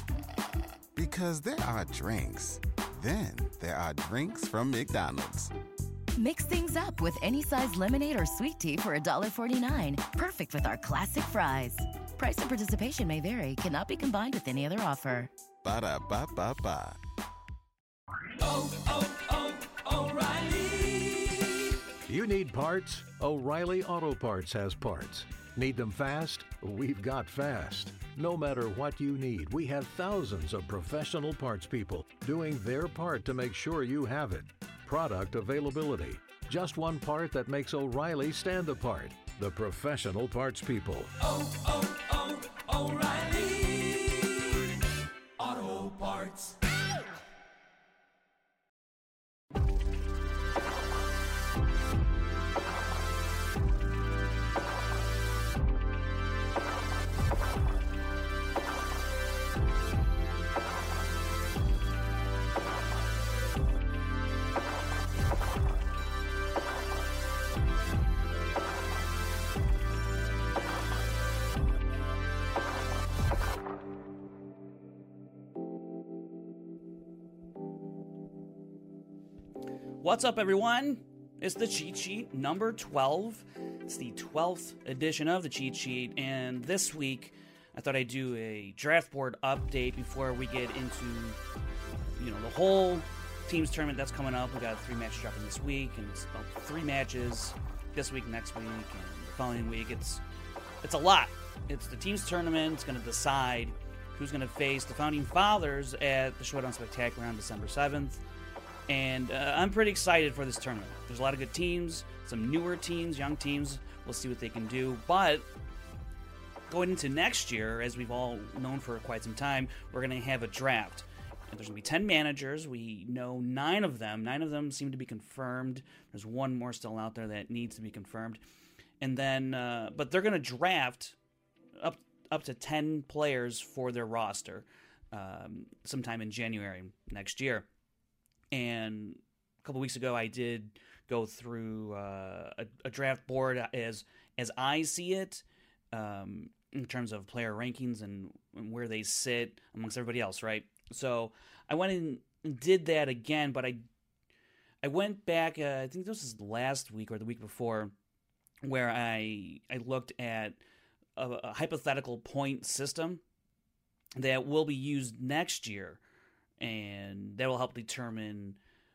Because there are drinks, then there are drinks from McDonald's. Mix things up with any size lemonade or sweet tea for $1.49. Perfect with our classic fries. Price and participation may vary, cannot be combined with any other offer. Ba da ba ba ba. Oh, oh, oh, O'Reilly. You need parts? O'Reilly Auto Parts has parts. Need them fast? We've got fast. No matter what you need, we have thousands of professional parts people doing their part to make sure you have it. Product availability. Just one part that makes O'Reilly stand apart. The professional parts people. Oh, oh, oh, O'Reilly. Auto Parts. What's up, everyone? It's the cheat sheet number 12. It's the 12th edition of the cheat sheet, and this week I thought I'd do a draft board update before we get into, you know, the whole teams tournament that's coming up. We got three matches dropping this week, and it's about three matches this week, next week, and the following week. It's it's a lot. It's the teams tournament. It's going to decide who's going to face the founding fathers at the Showdown Spectacular on December 7th and uh, I'm pretty excited for this tournament. There's a lot of good teams, some newer teams, young teams. We'll see what they can do. But going into next year, as we've all known for quite some time, we're going to have a draft. And there's going to be 10 managers. We know nine of them. Nine of them seem to be confirmed. There's one more still out there that needs to be confirmed. And then, uh, but they're going to draft up up to 10 players for their roster um, sometime in January next year and a couple weeks ago I did go through uh, a, a, draft board as as I see it um, in terms of player rankings and, and, where they sit amongst everybody else, right? So I went and did that again, but I I went back. Uh, I think this was last week or the week before, where I I looked at a, a hypothetical point system that will be used next year and that will help determine